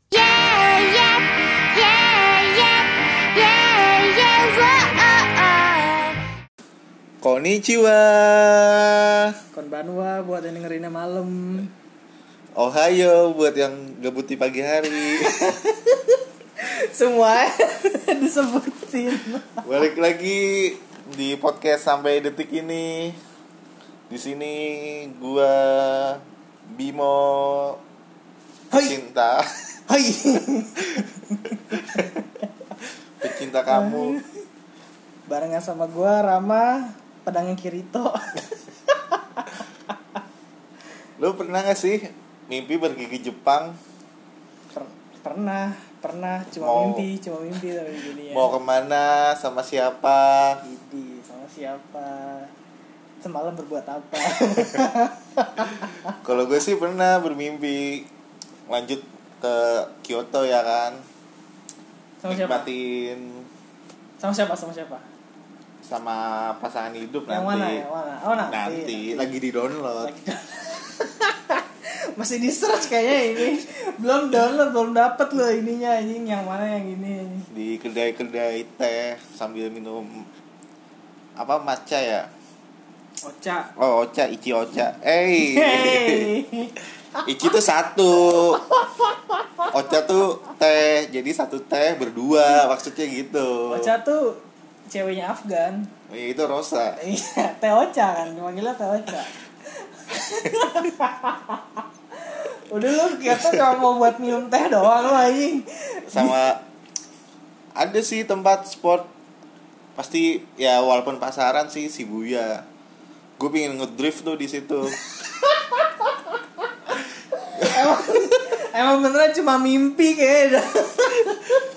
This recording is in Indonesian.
Yeah, yeah, yeah, yeah, yeah, yeah, whoa, oh, oh. Konnichiwa. Konbanwa buat yang dengerinnya malam. Ohio buat yang gabut di pagi hari. Semua ya, disebutin. Balik lagi di podcast sampai detik ini. Di sini gua Bimo cinta Hai. pecinta kamu Barengan sama gua Rama, pedangnya Kirito. lu pernah gak sih mimpi pergi ke Jepang Per- pernah, pernah cuma Mau- mimpi, cuma mimpi tapi gini ya. mau kemana sama siapa Idi, sama siapa? Semalam berbuat apa? kalau gue sih pernah bermimpi lanjut ke Kyoto ya kan sama siapa? nikmatin Sama siapa? Sama siapa? sama pasangan hidup Yang mana? nanti Yang mana? Oh, nanti. nanti lagi di download Lagi- Masih di search kayaknya ini. Belum download, belum dapet loh ininya anjing yang mana yang ini. di kedai-kedai teh sambil minum apa matcha ya Oca. oh ocha ichi ocha eh Hey. Ichi tuh satu Ocha tuh teh Jadi satu teh berdua Maksudnya gitu Oca tuh ceweknya Afgan. Iya, Itu Rosa Iya, Teh Oca kan, dipanggilnya Teh Oca. Udah lu kata cuma mau buat minum teh doang lu anjing. Sama Ada sih tempat sport Pasti ya walaupun pasaran sih Shibuya Gue pengen ngedrift tuh di situ Emang beneran cuma mimpi kayaknya.